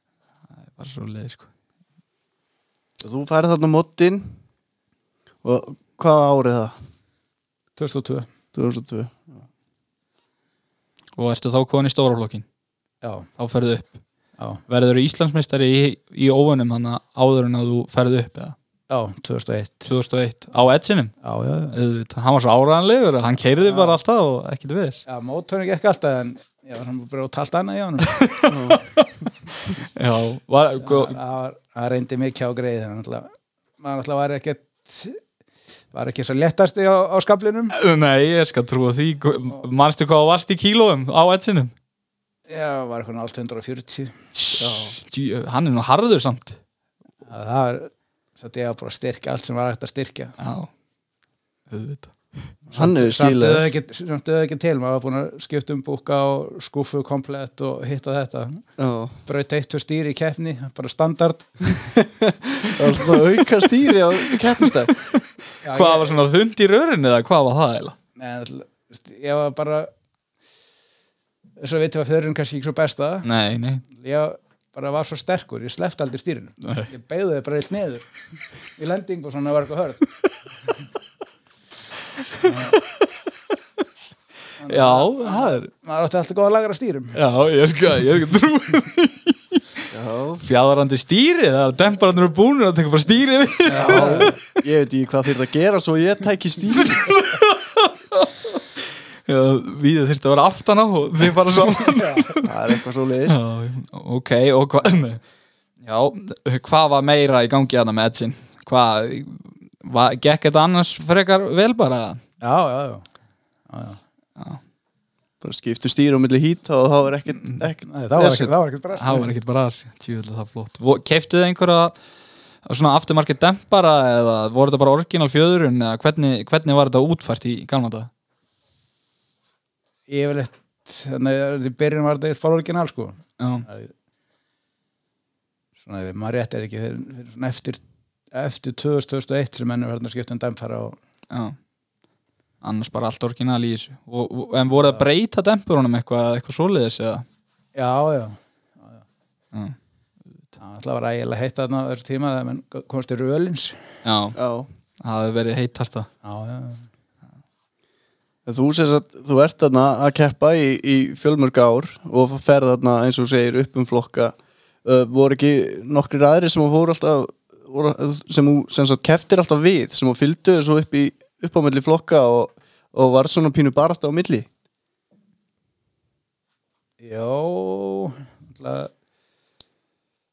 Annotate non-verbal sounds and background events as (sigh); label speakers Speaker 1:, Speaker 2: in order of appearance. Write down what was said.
Speaker 1: Það er bara svoleiðis, sko
Speaker 2: Þú færið þarna mótin Og hvaða árið það?
Speaker 3: 2002,
Speaker 2: 2002
Speaker 1: Og ertu þá komin í stóraflokkin?
Speaker 3: já,
Speaker 1: Þá ferðu upp
Speaker 3: já,
Speaker 1: verður Íslandsmeistari í, í óvunum hann áður en að þú ferði upp eða
Speaker 3: já 2001
Speaker 1: 2001 á Edsinum
Speaker 3: já, já, já,
Speaker 1: Auðvitað, hann var svo áraðanlegur, hann keiriði bara alltaf og ekkert við þess
Speaker 3: já mótorinn gekk alltaf en ég var svona bara út allt annað í
Speaker 1: (laughs)
Speaker 3: honum
Speaker 1: Já, var,
Speaker 3: það
Speaker 1: gó-
Speaker 3: var- það reyndi mikið á greið en alltaf, maður alltaf var ekkert var ekki svo lettasti á, á skablinum
Speaker 1: Nei, ég skal trúa því Gó- Manstu hvað þú varst í kílóum á Edsinum?
Speaker 3: já, var eitthvað allt 140
Speaker 1: Djú, Hann er nú harður samt
Speaker 3: það það var, þetta ég var bara að styrkja allt sem var ekkert að styrkja
Speaker 1: Já, auðvitað
Speaker 2: Hann hefur
Speaker 3: samt
Speaker 2: skilað
Speaker 3: auðvitað ekki, samt auðvitað ekki til maður var búin að skipta um búka og skúfu komplett og hitta þetta
Speaker 2: Já
Speaker 3: braut eitt fyrir stýri í keppni, bara standard
Speaker 2: Það var svona auka stýri á keppnistæð
Speaker 3: Já,
Speaker 1: Hvað
Speaker 3: ég,
Speaker 1: var svona þund í rörinu eða hvað var það eiginlega?
Speaker 3: Nei, ætl- ég var bara svo veitum að fyririnn kannski ekki svo besta
Speaker 1: Nei, nei,
Speaker 3: ég bara var svo sterkur, ég sleppti aldrei stýrinu
Speaker 1: nei.
Speaker 3: ég beigði bara eitt niður í lending og svona var eitthvað hörð
Speaker 1: Já, það er
Speaker 3: maður átti alltaf góða lagar að stýrum
Speaker 1: Já, ég skal, ég skal trúa því
Speaker 2: Já,
Speaker 1: fjadrandi stýri það er dempararnir eru búnir að tekja bara stýri við
Speaker 2: ég veit ekki hvað þurft að gera svo ég tæki stýri
Speaker 1: Já, við þurfti að vera aftan á og þið fara saman
Speaker 2: Það er eitthvað svo leiðis
Speaker 1: Já, ok, og (laughs) hvað já, hvað var meira í gangi þarna með Edsin hvað, var, gekk þetta annars frekar vel bara
Speaker 3: já, já, já, já, já.
Speaker 2: Bara skiptu stýri á milli hýta og það var ekkert, ekkert
Speaker 3: Nei, það var
Speaker 2: vesen.
Speaker 3: ekkert- það var ekkert brast
Speaker 1: það var ekkert bara aðs, tjúðlega það flott keiftu þið einhverja svona afturmarkið dempara eða voru þetta bara orginal fjöðurinn eða hvernig, hvernig var þetta útfært í gamla dag
Speaker 3: yfirleitt þannig að í byrjun var þetta bara orginal sko
Speaker 1: já,
Speaker 3: svona ef maður rétt er ekki fyrir, fyrir svona eftir eftir 2000, 2001 sem mennum verðin að skipta um dæmfara og
Speaker 1: já, annars bara allt orginal í þessu og, og- en voru að breyta demburunum eitthvað eða eitthvað svoleiðis eða
Speaker 3: já, já
Speaker 1: já,
Speaker 3: það var alltaf rægilega heitt þarna á þessu tíma þegar menn komst í rölins
Speaker 1: já
Speaker 2: Já.
Speaker 1: það hefur verið heitasta
Speaker 3: já, já,
Speaker 2: En Þú sérst að þú ert þarna að keppa í, í fjölmörg ár og ferð þarna eins og þú segir upp um flokka uh, voru ekki nokkrir aðri sem þú fór alltaf voru, sem þú sem sagt keftir alltaf við sem þú fylgdu svo upp, í, upp á milli flokka og, og var svona pínu barátt á milli
Speaker 3: Jó, alltaf